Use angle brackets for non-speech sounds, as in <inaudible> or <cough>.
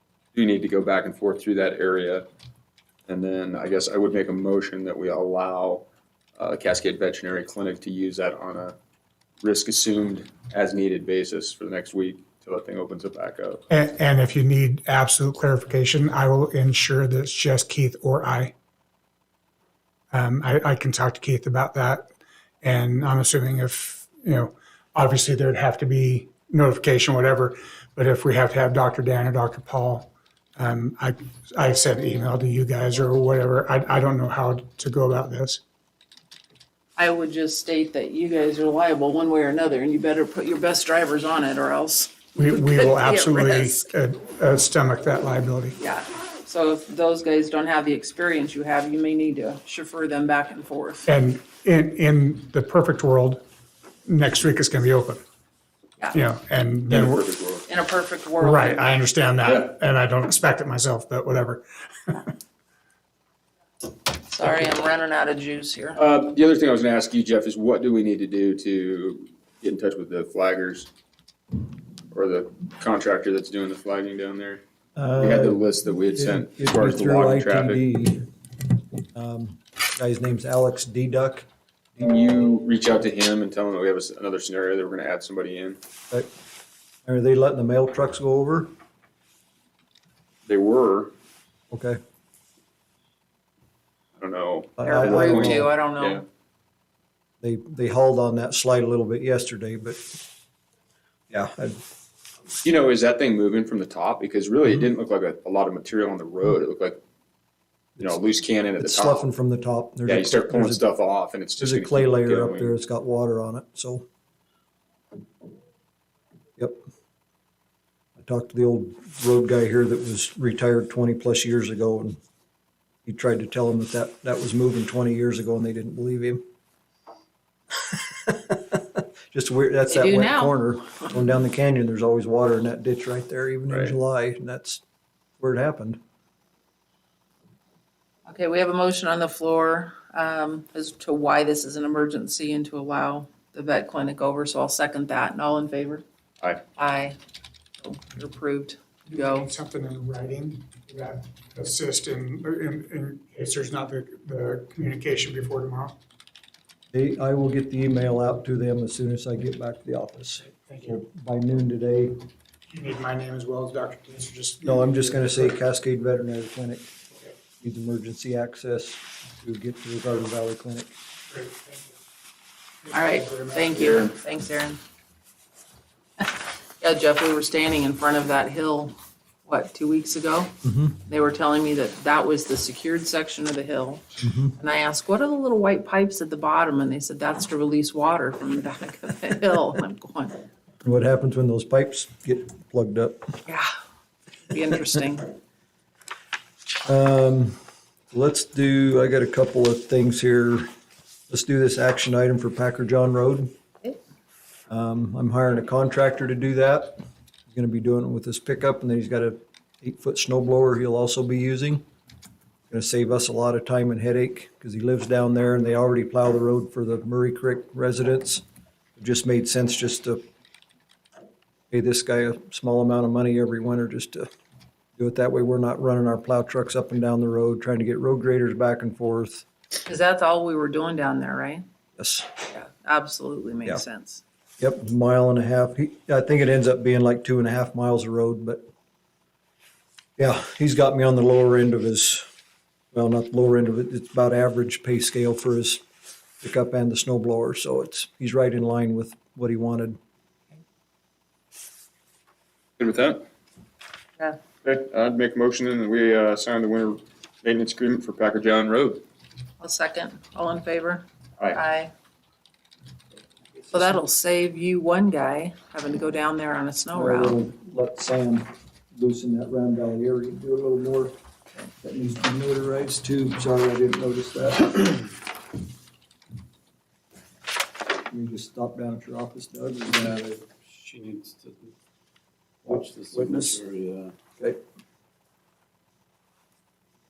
do need to go back and forth through that area. And then I guess I would make a motion that we allow uh, Cascade Veterinary Clinic to use that on a risk assumed as needed basis for the next week till that thing opens it back up. And, and if you need absolute clarification, I will ensure that it's just Keith or I. Um, I, I can talk to Keith about that. And I'm assuming if, you know, obviously there'd have to be notification, whatever. But if we have to have Dr. Dan or Dr. Paul, um, I, I sent an email to you guys or whatever. I, I don't know how to go about this. I would just state that you guys are liable one way or another, and you better put your best drivers on it or else, We, we Could be will at absolutely risk. uh, uh, stomach that liability. yeah. So if those guys don't have the experience you have, you may need to chauffeur them back and forth. And in, in the perfect world, next week is going to be open. Yeah. You know, and In a then, we're- perfect world. In a perfect world. right, I understand Yeah. that, and I don't expect it myself, but whatever. Sorry, I'm running out of juice here. Uh, The other thing I was going to ask you, Jeff, is what do we need to do to get in touch with the flaggers or the contractor that's doing the flagging down there? We had the Uh, list that we had sent as it'd far be as the through logging traffic. ITD. Um, Guy's name's Alex D. Duck. Can you reach out to him and tell him that we have a s- another scenario that we're going to add somebody in? Are they letting the mail trucks go over? They were, Okay. I don't know. I- I- I They're don't rude know. too, I don't Yeah. know. They, they hauled on that slide a little bit yesterday, but yeah, I- You know, is that thing moving from the top? Because really, Mm-hmm. it didn't look like a, a lot of material on the road. It looked like, you know, a loose cannon at the it's top. sloughing from the top. There's Yeah, a- you start pulling there's a- stuff off and it's just. There's a gonna clay keep layer up going. there. It's got water on it, so. Yep. I talked to the old road guy here that was retired twenty-plus years ago, and he tried to tell him that that, that was moving twenty years ago, and they didn't believe him. <laughs> Just weird, that's They that do wet now. corner. Going down the canyon, there's always water in that ditch right there, even in Right. July, and that's where it happened. Okay, we have a motion on the floor um, as to why this is an emergency and to allow the vet clinic over, so I'll second that. And all in favor? Aye. Aye. So You're approved. Go. Something in writing that assist in, in, in case there's not the, the communication before tomorrow. They, I will get the email out to them as soon as I get back to the office. Thank you. By noon today, You need my name as well as Dr. Dean's, or just? No, I'm just gonna say Cascade Veterinary Clinic needs emergency access to get to the Garden Valley Clinic. Great, thank you. All right, very much. thank you. Thanks, Aaron. Yeah, Jeff, we were standing in front of that hill, what, two weeks ago? They were telling me that that was the secured section of the hill. And I asked, what are the little white pipes at the bottom? And they said, that's to release water from the back of the hill. And I'm going, And what happens when those pipes get plugged up? yeah, be interesting. Um, let's do, I got a couple of things here. Let's do this action item for Packer John Road. Um, I'm hiring a contractor to do that. He's gonna be doing it with his pickup and then he's got a eight-foot snow blower he'll also be using. Gonna save us a lot of time and headache because he lives down there and they already plow the road for the Murray Creek residents. It just made sense just to pay this guy a small amount of money every winter just to do it that way. We're not running our plow trucks up and down the road, trying to get road graders back and forth. Because that's all we were doing down there, right? Yes. Yeah, absolutely Yeah. makes sense. Yep, mile and a half. He, I think it ends up being like two and a half miles of road, but yeah, he's got me on the lower end of his, well, not the lower end of it. It's about average pay scale for his pickup and the snow blower. So it's, he's right in line with what he wanted. Good with that? Yeah. Okay, I'd make a motion and we uh, sign the winter maintenance agreement for Packer John Road. I'll second. All in favor? Aye. Aye. So that'll save you one guy having to go down there on a snow route. Let Sam loosen that round valley area, do a little more. That needs to be notarized too. Sorry, I didn't notice that. You just stop down at your office, Doug. uh, Yeah, they- she needs to watch the Witness? signature, yeah. Okay.